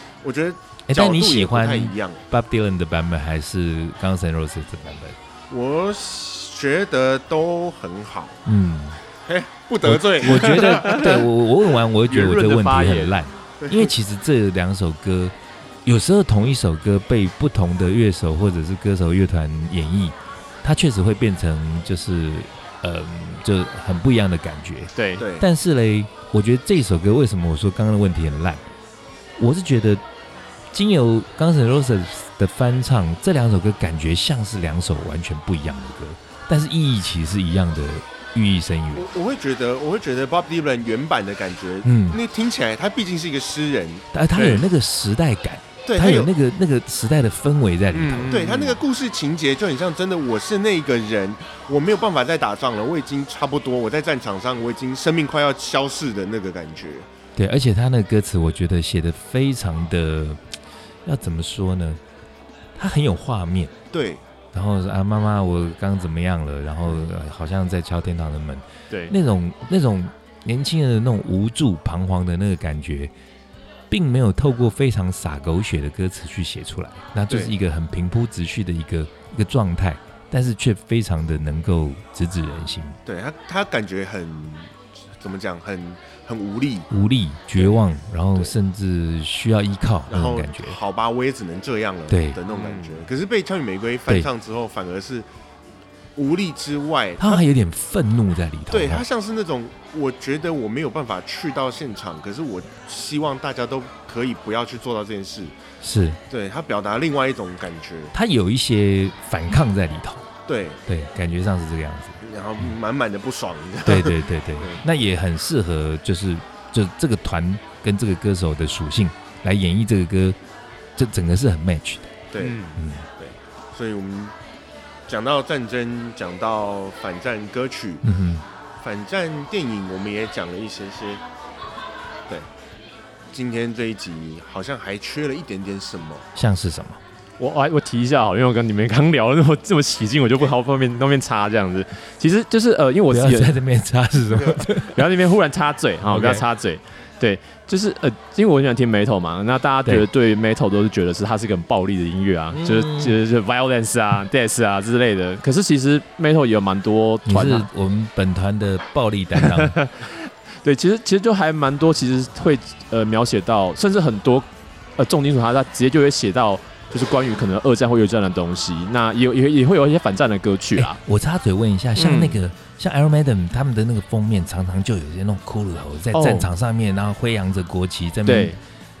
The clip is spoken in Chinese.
我觉得哎，角但度你喜也不欢太一样。 Bob Dylan 的版本还是 Guns N' Roses 的版本？我觉得都很好，嗯，嘿，不得罪。 我觉得，对我我问完，我会觉得我这个圆润问的发题言很烂，因为其实这两首歌，有时候同一首歌被不同的乐手或者是歌手乐团演绎，它确实会变成就是，嗯，就很不一样的感觉。对，对，但是嘞，我觉得这首歌为什么我说刚刚的问题很烂，我是觉得经由 Guns N' Roses 的翻唱，这两首歌感觉像是两首完全不一样的歌，但是意义其实是一样的，寓意深远。我我会觉得，我会觉得 Bob Dylan 原版的感觉，嗯，那听起来他毕竟是一个诗人，而他对有那个时代感，对他他有那个那个时代的氛围在里头。嗯对他那个故事情节就很像真的，我是那个人，我没有办法再打仗了，我已经差不多，我在战场上我已经生命快要消逝的那个感觉。对，而且他那个歌词，我觉得写的非常的，要怎么说呢？他很有画面。对，然后啊，妈妈，我刚怎么样了？然后、呃好像在敲天堂的门，对，那种那种年轻人的那种无助、彷徨的那个感觉，并没有透过非常洒狗血的歌词去写出来，那就对是一个很平铺直叙的一个一个状态，但是却非常的能够直指人心，对他他感觉很怎么讲，很很无力，无力、绝望，然后对甚至需要依靠那然种后感觉。好吧，我也只能这样了，对的那种感觉嗯。可是被《枪与玫瑰》翻唱之后，反而是无力之外，他还有点愤怒在里头，对哈他像是那种，我觉得我没有办法去到现场，可是我希望大家都可以不要去做到这件事。是对他表达另外一种感觉，他有一些反抗在里头，对，对，感觉上是这个样子。然后满满的不爽，你知道吗对对对对，那也很适合，就是就这个团跟这个歌手的属性来演绎这个歌，这整个是很 match 的。对，嗯嗯，所以我们讲到战争，讲到反战歌曲，嗯哼，反战电影我们也讲了一些些，对。今天这一集好像还缺了一点点什 么，像是什么？我哎我我提一下好了，因为我跟你们刚聊的那么这么起劲，我就不好方便方便插这样子。其实就是呃，因为我不自要己的在这边插是什么？不要那边忽然插嘴 哈， OK 不要插嘴。对，就是呃，因为我很喜欢听 metal 嘛，那大家觉得对 metal 都是觉得是它是一个很暴力的音乐啊，嗯就是就是就是 violence 啊、death 啊之类的。可是其实 metal 也有蛮多你团、是啊，我们本团的暴力担当，对，其实其实就还蛮多，其实会呃描写到，甚至很多呃重金属它它直接就会写到，就是关于可能二战或越战的东西。那也有也也会有一些反战的歌曲啊哎，我插嘴问一下，像嗯那个、像 Iron Maiden 他们的那个封面，常常就有些那种骷髅头在哦战场上面，然后挥扬着国旗在那边对，